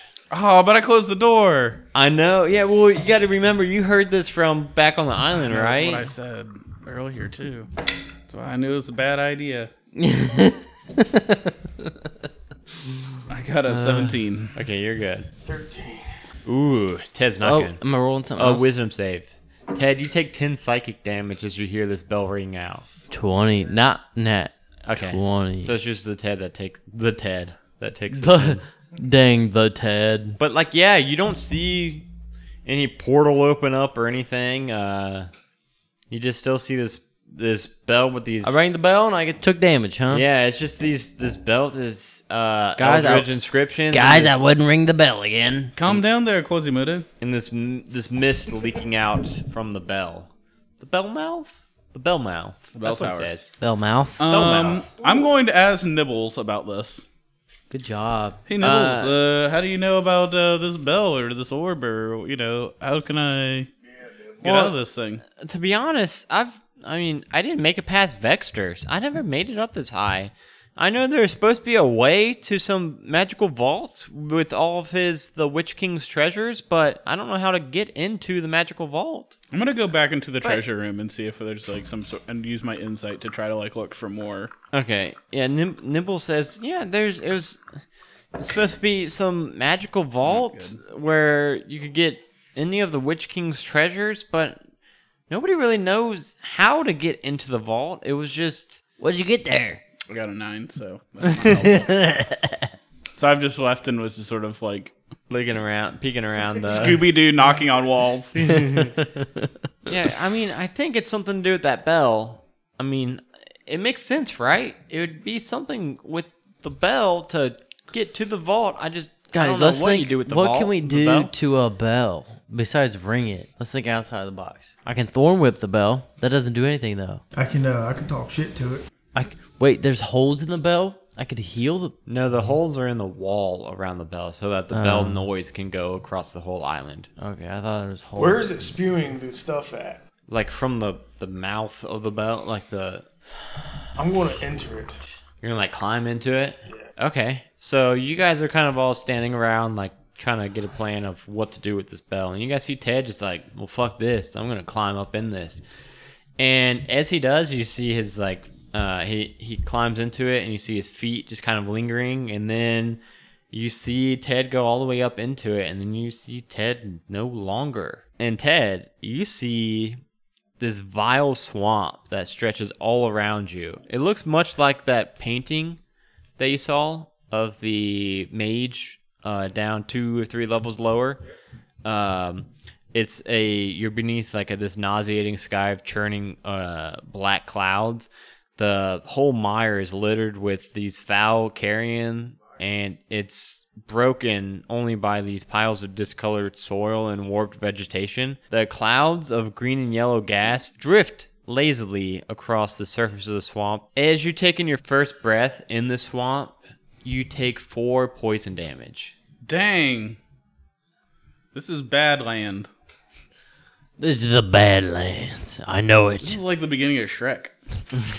oh, but I closed the door. I know. Yeah, well, you got to remember you heard this from back on the island, That's what I right? said earlier too. So I knew it was a bad idea. Oh, I got a 17. Okay, you're good. 13. Ooh, Ted's not Oh, good. am I rolling something? A else? wisdom save. Ted, you take 10 psychic damage as you hear this bell ring out. twenty, not net Okay. twenty. So it's just the Ted that takes the Ted that takes the the, dang the Ted. But like yeah, you don't see any portal open up or anything. Uh you just still see this this bell with these I rang the bell and I get, took damage, huh? Yeah, it's just these this belt is uh Guys, I- eldritch inscriptions Guys, and I this, wouldn't ring the bell again. Calm down there, Quasimodo. and this m- this mist leaking out from the bell. The bell mouth? The bell mouth. bell That's what tower. it says. Bell mouth. Bell Um, mouth. I'm going to ask Nibbles about this. Good job. Hey Nibbles, uh, how do you know about uh, this bell or this orb or you know how can I get out of this thing? to be honest, I've I mean, I didn't make it past Vexters. I never made it up this high. I know there's supposed to be a way to some magical vaults with all of his the Witch King's treasures, but I don't know how to get into the magical vault. I'm gonna go back into the treasure room and see if there's like some sort and use my insight to try to like look for more. Okay. Yeah, Nim- Nimble says, "Yeah, there's it was it's supposed to be some magical vault where you could get any of the Witch King's treasures, but nobody really knows how to get into the vault. It was just What'd you get there? I got a nine, so that's not helpful. so I've just left and was just sort of like looking around, peeking around uh, the Scooby Doo knocking on walls. Yeah, I mean, I think it's something to do with that bell. I mean, it makes sense, right? It would be something with the bell to get to the vault. I just I Guys, don't know let's what think. you do with the what vault, can we the do bell. to a bell? besides ring it. Let's think outside the box. I can thorn whip the bell. That doesn't do anything though. I can uh, I can talk shit to it. I c- wait. There's holes in the bell. I could heal the. No, the holes are in the wall around the bell so that the bell noise can go across the whole island. Okay, I thought there was holes. Where is it spewing the stuff at? Like from the the mouth of the bell, like the I'm going to enter it. you're gonna like climb into it. Okay, so you guys are kind of all standing around like trying to get a plan of what to do with this bell, and you guys see Ted just like, well, fuck this, I'm gonna climb up in this. And as he does, you see his like uh, he he climbs into it, and you see his feet just kind of lingering, and then you see Ted go all the way up into it, and then you see Ted no longer. And Ted, you see this vile swamp that stretches all around you. It looks much like that painting that you saw of the mage uh, down two or three levels lower. Um, it's a you're beneath like a, this nauseating sky of churning uh, black clouds. The whole mire is littered with these foul carrion, and it's broken only by these piles of discolored soil and warped vegetation. The clouds of green and yellow gas drift lazily across the surface of the swamp. As you take in your first breath in the swamp, you take four poison damage. Dang. This is bad land. This is the Badlands. I know This it. is like the beginning of Shrek.